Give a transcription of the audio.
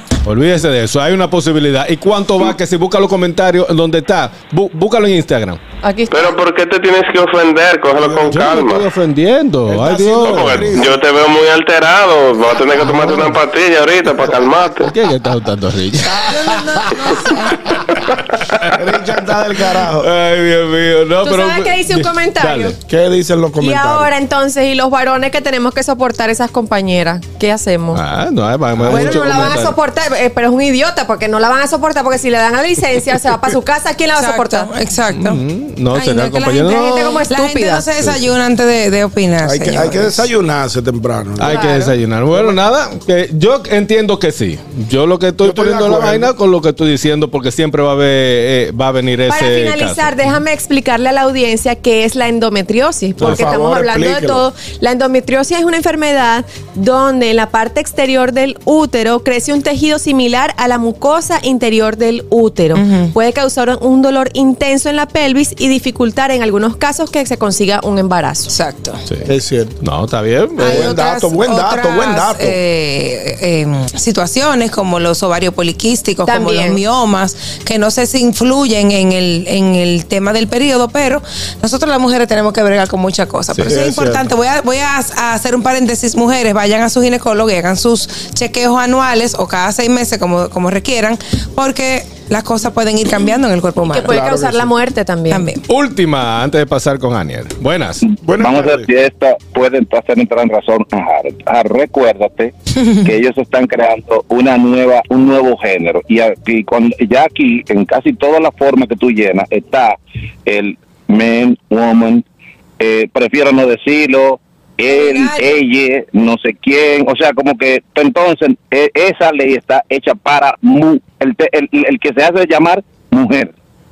olvídese de eso, hay una posibilidad. ¿Y cuánto va? Que si busca los comentarios donde está, bu- búscalo en Instagram. Aquí está. Pero ¿por qué te tienes que ofender? Cógelo con Yo no me calma. estoy ofendiendo. Está Ay, haciendo Dios. como el- Porque yo te veo muy alterado. Vas a tener que tomarte una pastilla ahorita para calmarte. ¿Por qué que está juntando rilla? No, no, no, no sé. Richard está del carajo. Ay, Dios mío, no, ¿Tú pero. sabes que hice un comentario? Dale. ¿Qué dicen los Y comentarios? ahora entonces, y los varones que tenemos que soportar esas compañeras, ¿qué hacemos? Ah, no, hay- hay Bueno, mucho no la van a comentario. soportar, eh, pero es un idiota porque no la van a soportar porque si le dan la licencia se va para su casa, ¿quién la va a soportar? Exacto, exacto. Mm, no, Ay, será es que la compañero. gente- No, La gente estúpida. no se desayuna antes de, de opinar. hay, que, hay que señores. desayunarse temprano. Hay que desayunar. Bueno, nada, que yo entiendo que sí. Yo lo que estoy, Yo estoy de poniendo la acuerdo. vaina con lo que estoy diciendo, porque siempre va a, haber, eh, va a venir ese. Para este finalizar, caso. déjame explicarle a la audiencia qué es la endometriosis, Por porque favor, estamos hablando de explíquelo. todo. La endometriosis es una enfermedad donde en la parte exterior del útero crece un tejido similar a la mucosa interior del útero. Puede causar un dolor intenso en la pelvis y dificultar en algunos casos que se consiga un embarazo. Exacto. Sí. Es cierto. No, está bien. Hay Buen dato, buen dato, buen dato. eh, eh, situaciones como los ovarios poliquísticos, como También. los miomas, que no sé si influyen en el, en el tema del periodo, pero nosotros las mujeres tenemos que bregar con muchas cosas. Sí, pero eso es, es importante. cierto. Voy, a, voy a a hacer un paréntesis, mujeres, vayan a su ginecólogo y hagan sus chequeos anuales o cada seis meses, como, como requieran, porque las cosas pueden ir cambiando en el cuerpo humano. Que puede Claro que causar sí. la muerte también. También. Última, antes de pasar con Aniel. Buenas. Buenas Vamos a tardes. ver si esta puede hacer entrar en razón a Harold. Ah, recuérdate que ellos están creando una nueva, un nuevo género. Y aquí, cuando, ya aquí, en casi todas las formas que tú llenas, está el men, woman, eh, prefiero no decirlo, él, Legal. ella, no sé quién. O sea, como que entonces e- esa ley está hecha para mu- el, te- el- el que se hace llamar mujer.